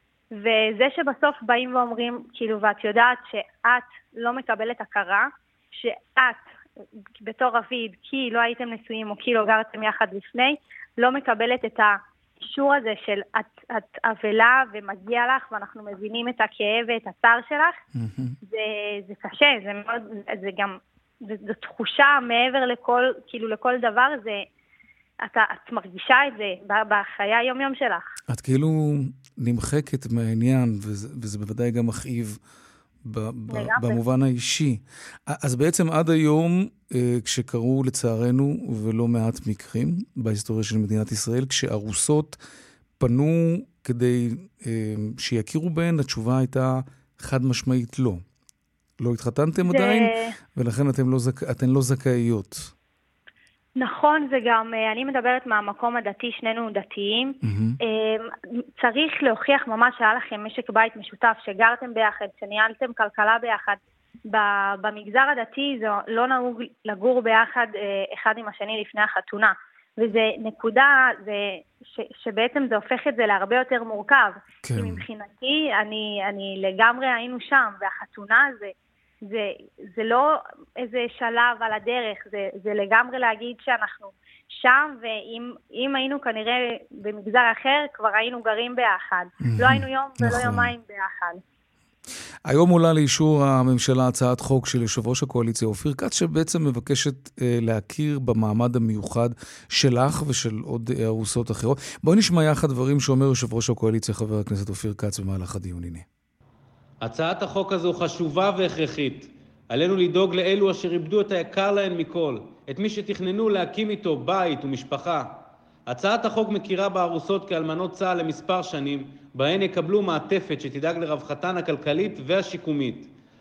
וזה שבסוף באים ואומרים, כאילו, ואת יודעת שאת לא מקבלת הכרה, שאת, בתור רביד, כי לא הייתם נשואים או כי לא גרתם יחד לפני, לא מקבלת את האישור הזה של את, את אבלה ומגיע לך, ואנחנו מבינים את הכאב ואת הצער שלך, מהמם. זה, זה קשה, זה מאוד, זה גם, זה, זו תחושה מעבר לכל, כאילו לכל דבר, זה, אתה, את מרגישה את זה בחיי היום-יום שלך. את כאילו נמחקת מהעניין, וזה, וזה בוודאי גם מכאיב. במובן האישי. אז בעצם עד היום, אה, כשקרו לצערנו, ולא מעט מקרים בהיסטוריה של מדינת ישראל, כשארוסות פנו כדי אה, שיכירו בהן, התשובה הייתה חד משמעית לא. לא התחתנתם זה- עדיין, ולכן אתן לא, זכ... אתן לא זכאיות. נכון, זה גם, אה, אני מדברת מהמקום הדתי, שנינו דתיים. אה, צריך להוכיח ממש שהיה לכם משק בית משותף, שגרתם ביחד, שניהלתם כלכלה ביחד. במגזר הדתי זה לא נהוג לגור ביחד אה, אחד עם השני לפני החתונה. וזה נקודה זה, ש, שבעצם זה הופך את זה להרבה יותר מורכב. כן. כי מבחינתי, אני, אני לגמרי היינו שם, והחתונה זה, זה, זה לא איזה שלב על הדרך, זה, זה לגמרי להגיד שאנחנו שם, ואם אם היינו כנראה במגזר אחר, כבר היינו גרים ביחד. לא היינו יום ולא נכון. יומיים ביחד. היום עולה לאישור הממשלה הצעת חוק של יושב ראש הקואליציה אופיר כץ, שבעצם מבקשת אה, להכיר במעמד המיוחד שלך ושל עוד אה, ארוסות אחרות. בואי נשמע יחד דברים שאומר יושב ראש הקואליציה, חבר הכנסת אופיר כץ, במהלך הדיון. הנה. הצעת החוק הזו חשובה והכרחית. עלינו לדאוג לאלו אשר איבדו את היקר להן מכל, את מי שתכננו להקים איתו בית ומשפחה. הצעת החוק מכירה בארוסות כאלמנות צה"ל למספר שנים, בהן יקבלו מעטפת שתדאג לרווחתן הכלכלית והשיקומית.